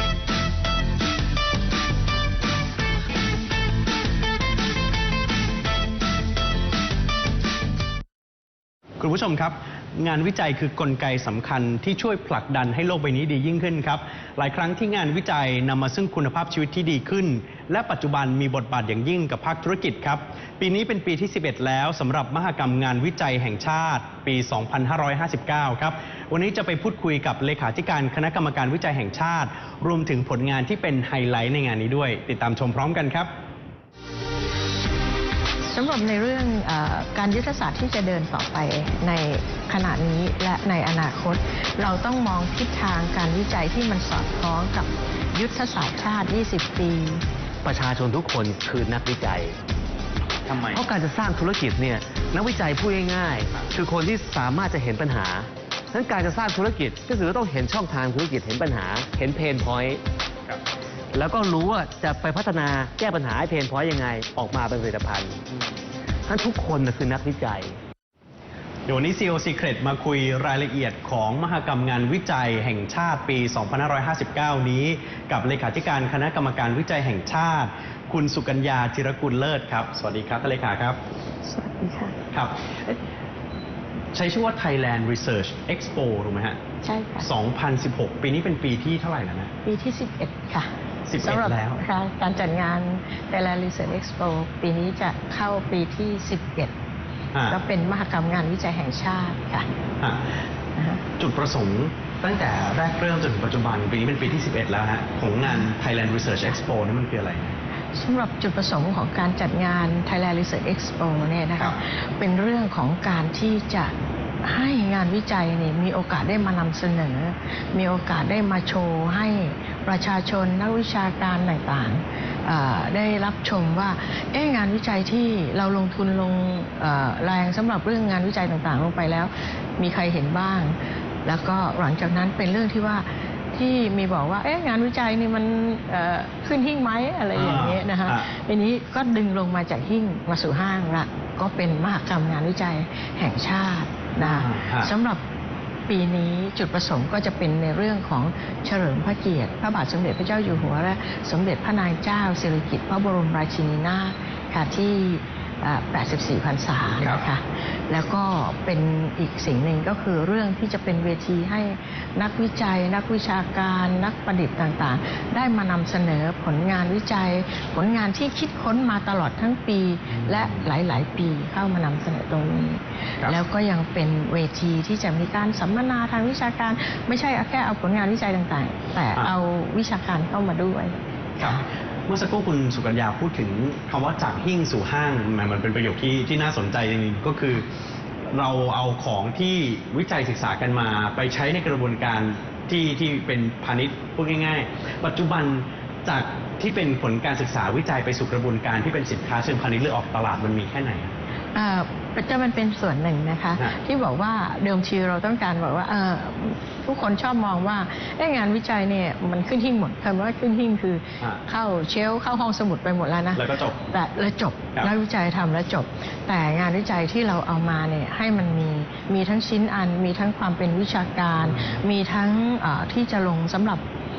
คุณผู้ชมครับ งานวิจัยคือกลไกสำคัญที่ช่วยผลักดันให้โลกใบนี้ดียิ่งขึ้นครับ หลายครั้งที่งานวิจัยนำมาซึ่งคุณภาพชีวิตที่ดีขึ้น และปัจจุบันมีบทบาทอย่างยิ่งกับภาคธุรกิจครับ ปีนี้เป็นปีที่ 11 แล้วสำหรับมหกรรมงานวิจัยแห่งชาติ ปี 2559 ครับ วันนี้จะไปพูดคุยกับเลขาธิการคณะกรรมการวิจัยแห่งชาติ รวมถึงผลงานที่เป็นไฮไลท์ในงานนี้ด้วย ติดตามชมพร้อมกันครับ สำหรับในเรื่องเออการยุทธศาสตร์ที่จะเดินต่อไปในขณะนี้และในอนาคต เราต้องมองทิศทางการวิจัยที่มันสอดคล้องกับยุทธศาสตร์ชาติ 20 ปี ประชาชนทุกคนคือนักวิจัยทำไมเพราะการจะสร้างธุรกิจเนี่ยนักวิจัยพูดง่ายๆคือคนที่สามารถจะเห็นปัญหาฉะนั้นการจะสร้างธุรกิจก็คือต้องเห็นช่องทางธุรกิจเห็นปัญหา เห็นเพนพอยต์ แล้วก็รู้ว่าจะไปพัฒนาแก้ปัญหาให้เพนพอยต์ยังไงออกมาเป็นผลิตภัณฑ์ฉะนั้นทุกคนน่ะคือนักวิจัย เดี๋ยววันนี้ CEO Secret มาคุยรายละเอียดของมหกรรมงานวิจัยแห่งชาติปี 2559 นี้ กับเลขาธิการคณะกรรมการวิจัยแห่งชาติ คุณสุกัญญาจิรกุลเลิศครับ สวัสดีครับท่านเลขาครับ สวัสดีค่ะ ครับเอ๊ะใช้ชื่อว่า Thailand Research Expo ถูกไหมฮะ ใช่ค่ะ 2016 ปีนี้เป็นปีที่เท่าไหร่แล้วนะ ปีที่ 11 ค่ะ11 สำหรับแล้วการการจัดงาน Thailand Research Expo ปีนี้จะเข้าปีที่อ่า11ก็เป็นมหกรรมงานวิจัยแห่งชาติค่ะอะนะฮะจุดประสงค์ตั้งแต่แรกเริ่มจนถึงปัจจุบันปีนี้เป็นปีที่ 11 แล้วฮะของงาน Thailand Research Expo นี่มันคืออะไร สำหรับจุดประสงค์ของการจัดงาน Thailand Research Expo เนี่ยนะครัคะบ เป็นเรื่องของการที่จะ ให้งานวิจัยเนี่ยมีโอกาสได้มานำเสนอ มีโอกาสได้มาโชว์ให้ประชาชนนักวิชาการต่างๆเอ่อได้รับชมว่าเอ๊ะงานวิจัยที่เราลงทุนลงเอ่อแรงสำหรับเรื่องงานวิจัยต่างๆ ลงไปแล้ว มีใครเห็นบ้าง แล้วก็หลังจากนั้นเป็นเรื่องที่ว่าที่มีบอกว่าเอ๊ะงานวิจัยนี่มันเอ่อขึ้นหิ้งไหมอะไรอย่างเงี้ยนะคะอ่าทีนี้ก็ดึงลงมาจากหิ้งมาสู่ห้างละก็เป็นมหกรรมงานวิจัยแห่งชาติ นะคะอ่าฮะสำหรับปีนี้จุดประสงค์ก็จะเป็นในเรื่องของเฉลิมพระเกียรติ พระบาทสมเด็จพระเจ้าอยู่หัวและสมเด็จพระนางเจ้าสิริกิติ์พระบรมราชินีนาถค่ะที่อ่า 84พรรษาครับนะคะแล้วก็เป็นอีกสิ่งหนึ่งก็คือเรื่องที่จะเป็นเวทีให้นักวิจัย นักวิชาการ นักประดิษฐ์ต่างๆ ได้มานำเสนอผลงานวิจัย ผลงานที่คิดค้นมาตลอดทั้งปี และหลาย ๆ ปีเข้ามานำเสนอตรงนี้ครับแล้วก็ยังเป็นเวทีที่จะมีการสัมมนาทางวิชาการ ไม่ใช่แค่เอาผลงานวิจัยต่างๆ แต่เอาวิชาการเข้ามาด้วยครับ เมื่อสักครู่คุณสุกัญญาพูดถึงคำว่าจากหิ้งสู่ห้างแหมมันเป็นประโยคที่ที่น่าสนใจจริงๆก็คือ เราเอาของที่วิจัยศึกษากันมาไปใช้ในกระบวนการที่ที่เป็นพาณิชย์พูดง่าย ๆ ปัจจุบันจากที่เป็นผลการศึกษาวิจัยไปสู่กระบวนการที่เป็นสินค้าเชิงพาณิชย์หรือออกตลาดมันมีแค่ไหน อ่า จะมันเป็นส่วนหนึ่งนะคะฮะที่บอกว่าเดิมทีเราต้องการบอกว่าเอ่อทุกคนชอบมองว่าเอ๊ะงานวิจัยเนี่ยมันขึ้นหิ้งหมดคำว่าขึ้นหิ้งคืออาเข้าเชลฟ์เข้าห้องสมุดไปหมดแล้วนะแล้วก็จบแต่แล้วจบครับนักวิจัยทำแล้วจบ แต่งานวิจัยที่เราเอามาเนี่ยให้มันมีมีทั้งชิ้นอัน มีทั้งความเป็นวิชาการ มีทั้งเอ่อที่จะลงสำหรับ